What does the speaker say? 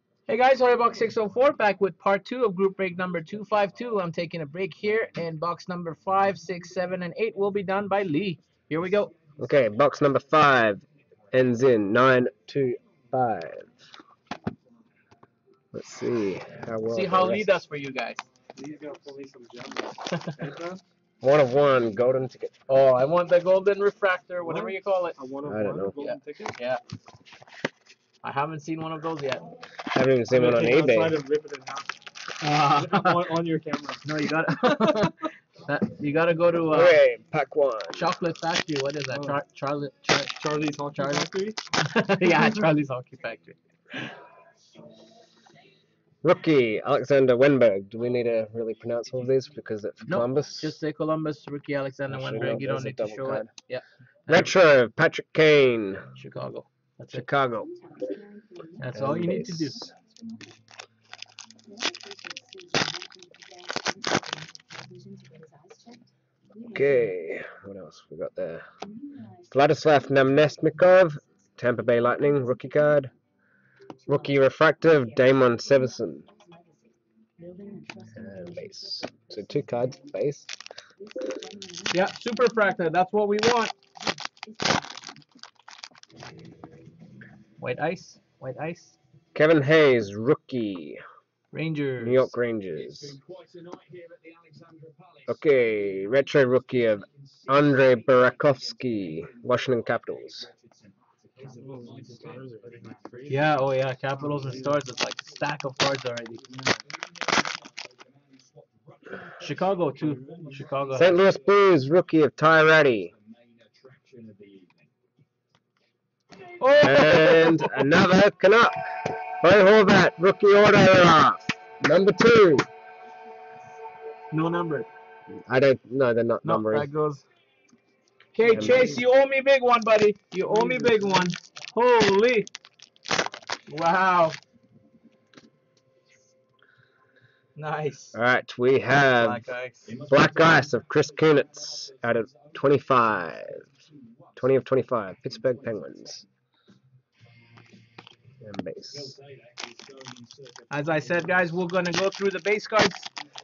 Hey guys, Box 604 back with part two of group break number 252. I'm taking a break here, and box number five, six, seven, and 8 will be done by Lee. Here we go. Okay, box number five ends in nine two five. Let's see how well. See how Lee does for you guys. He's gonna pull me some gems. One of one golden ticket. Oh, I want the golden refractor, whatever What? you call it. A one of I don't one know. golden ticket. Yeah. I haven't seen one of those yet. I haven't even seen one on Take it outside eBay. and rip it in on, on your camera. no, you gotta. that, you gotta go to uh, Okay, pack one. Chocolate Factory. What is that? Oh. Char- Charlie. Char- Charlie's Hockey Charlie. Factory. yeah, Charlie's Hockey Factory. Rookie Alexander Wennberg. Do we need to really pronounce all of these because it's Nope, Columbus? Just say Columbus, rookie Alexander Actually, Wennberg. You don't need to double show card. it. Yeah. Retro Patrick Kane, Chicago. That's it. Chicago. That's all you need to do. Okay, what else we got there? Vladislav Namestnikov, Tampa Bay Lightning, rookie card. Rookie refractive, Damon Severson. And base. So two cards, base. Yeah, super fractor. That's what we want. White ice. White ice. Kevin Hayes, rookie, Rangers. New York Rangers. Okay, retro rookie of Andre Burakovsky, Washington Capitals. Yeah. Oh yeah. Capitals and Stars. It's like a stack of cards already. Chicago too. Chicago. St. Louis Blues, rookie of Ty Rattie. Oh! And another Canuck. Bo Horvat, rookie autograph. Number two. no number. I don't know, they're not No, numbering. that goes. Okay, And- Chase, you owe me big one, buddy. You owe me big one. Holy. Wow. Nice. Alright, we have Black ice. Black Ice of Chris Kunitz out of 25. 20 of 25. Pittsburgh Penguins. And base. As I said, guys, we're gonna go through the base cards